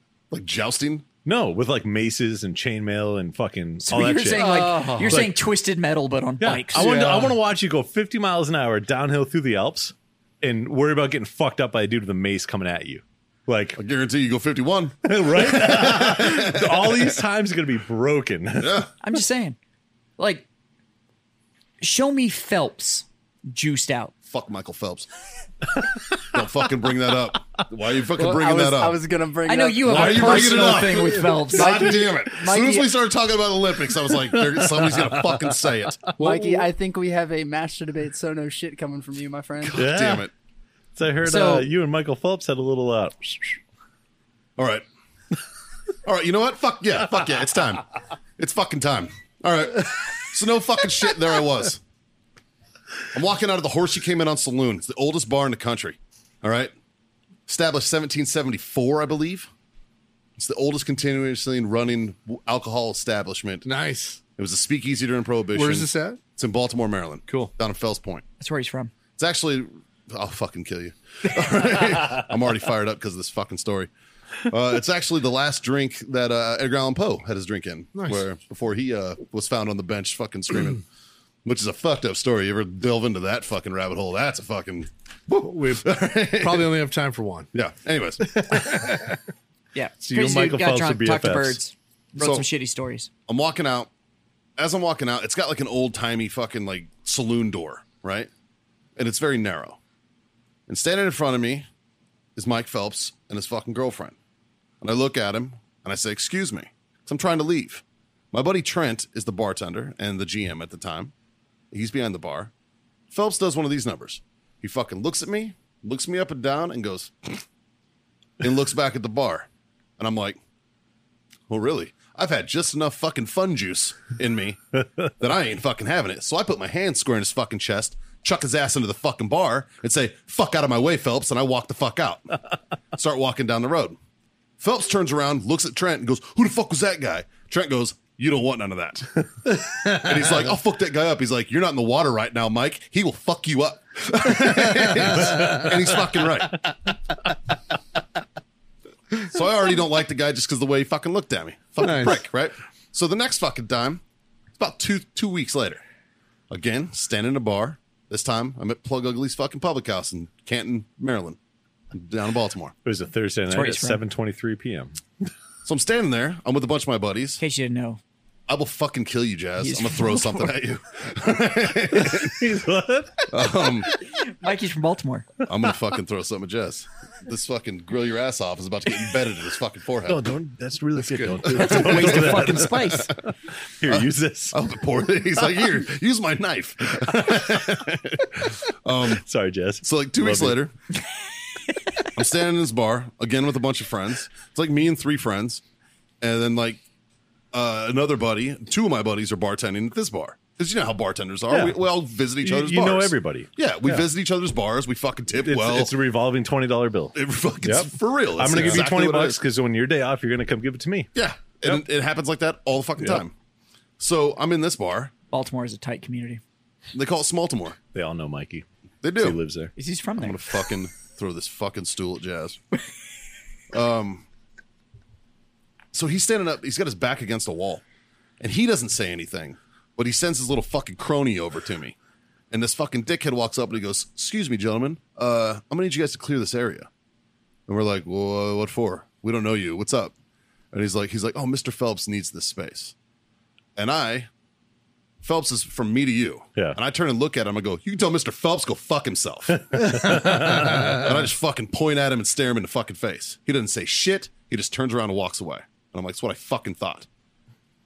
Like jousting. No, with like maces and chainmail and fucking So all that you're shit. saying like Oh. you're saying twisted metal, but on yeah, bikes. I want to. Yeah. I want to watch you go 50 miles an hour downhill through the Alps and worry about getting fucked up by a dude with a mace coming at you. Like I guarantee you go 51. right? all these times are gonna be broken. I'm just saying, like, show me Phelps juiced out. Fuck Michael Phelps. Don't fucking bring that up. Why are you fucking Well, bringing I was, that up? I was gonna bring. I it know up. you Why are have a you bringing it personal up? thing with Phelps. God damn it. As soon as Mikey- we started talking about Olympics, I was like, there, somebody's going to fucking say it. Mikey. I think we have a match to debate. So no shit coming from you, my friend. Yeah. Damn it. So I heard So- uh, you and Michael Phelps had a little. Uh, All right. All right. You know what? Fuck yeah. Fuck yeah. It's time. It's fucking time. All right. So no fucking shit. There I was. I'm walking out of the horse you came in on saloon. It's the oldest bar in the country. All right. Established 1774, I believe. It's the oldest continuously running w- alcohol establishment. Nice. It was a speakeasy during Prohibition. Where's this at? It's in Baltimore, Maryland. Cool. Down in Fells Point. That's where he's from. It's actually, I'll fucking kill you. All right. I'm already fired up because of this fucking story. Uh, it's actually the last drink that uh, Edgar Allan Poe had his drink in, Nice. where before he uh, was found on the bench fucking screaming, which is a fucked up story. You ever delve into that fucking rabbit hole? That's a fucking We probably only have time for one. yeah. Anyways, Yeah, So you and Crazy dude Michael got Phelps drunk, are talked to BFFs. birds, wrote So- some shitty stories. I'm walking out. As I'm walking out, it's got like an old timey fucking like saloon door, right? And it's very narrow. And standing in front of me is Mike Phelps and his fucking girlfriend. And I look at him and I say, Excuse me, because I'm trying to leave. My buddy Trent is the bartender and the GM at the time. He's behind the bar. Phelps does one of these numbers. He fucking looks at me, looks me up and down, and goes, and looks back at the bar. And I'm like, well, really? I've had just enough fucking fun juice in me that I ain't fucking having it. So I put my hand square in his fucking chest, chuck his ass into the fucking bar, and say, fuck out of my way, Phelps. And I walk the fuck out. Start walking down the road. Phelps turns around, looks at Trent, and goes, Who the fuck was that guy? Trent goes, You don't want none of that. and he's like, I'll fuck that guy up. He's like, You're not in the water right now, Mike. He will fuck you up. and he's fucking right. So I already don't like the guy just because the way he fucking looked at me. Fucking Nice. prick, right? So the next fucking time, it's about two two weeks later. Again, standing in a bar. This time I'm at Plug Ugly's fucking public house in Canton, Maryland. Down in Baltimore. it was a Thursday night where at he's from. 7:23 p.m. So I'm standing there. I'm with a bunch of my In buddies. case you didn't know, I will fucking kill you, Jazz. He's I'm gonna throw something at you. Mikey's from Baltimore. I'm gonna fucking throw something at Jazz. This fucking grill your ass off is about to get embedded in his fucking forehead. No, don't. That's really sick. Don't do That's a it. waste of fucking spice. Here, use this. Oh, the poor thing. He's like, here, use my knife. Sorry, Jess. So like two weeks Love you. later, I'm standing in this bar again with a bunch of friends. It's like me and three friends, and then like uh, another buddy. Two of my buddies are bartending at this bar because you know how bartenders are. Yeah. We, we all visit each You- other's. you know bars. everybody. Yeah, we Yeah. visit each other's bars. We fucking tip It's, well. it's a revolving twenty dollar bill. it fucking Yep. for real. I'm It's gonna give exactly you twenty what it bucks is. because when you're day off, you're gonna come give it to me. Yeah, and it happens like that all the fucking Yep. time. So I'm in this bar. Baltimore is a tight community. They call it Smaltimore. They all know Mikey. They do. He lives there. Is he's from there? I'm gonna fucking throw this fucking stool at Jazz. Um, so he's standing up. He's got his back against a wall, and he doesn't say anything, but he sends his little fucking crony over to me, and this fucking dickhead walks up and he goes, "Excuse me, gentlemen. Uh, I'm gonna need you guys to clear this area." And we're like, well, "What for? We don't know you. What's up?" And he's like, "He's like, oh, Mr. Phelps needs this space," and I. Phelps is from me to you. Yeah. And I turn and look at him. I go, You can tell Mr. Phelps go fuck himself and I just fucking point at him and stare him in the fucking face. He doesn't say shit. He just turns around and walks away. And I'm like, that's what I fucking thought.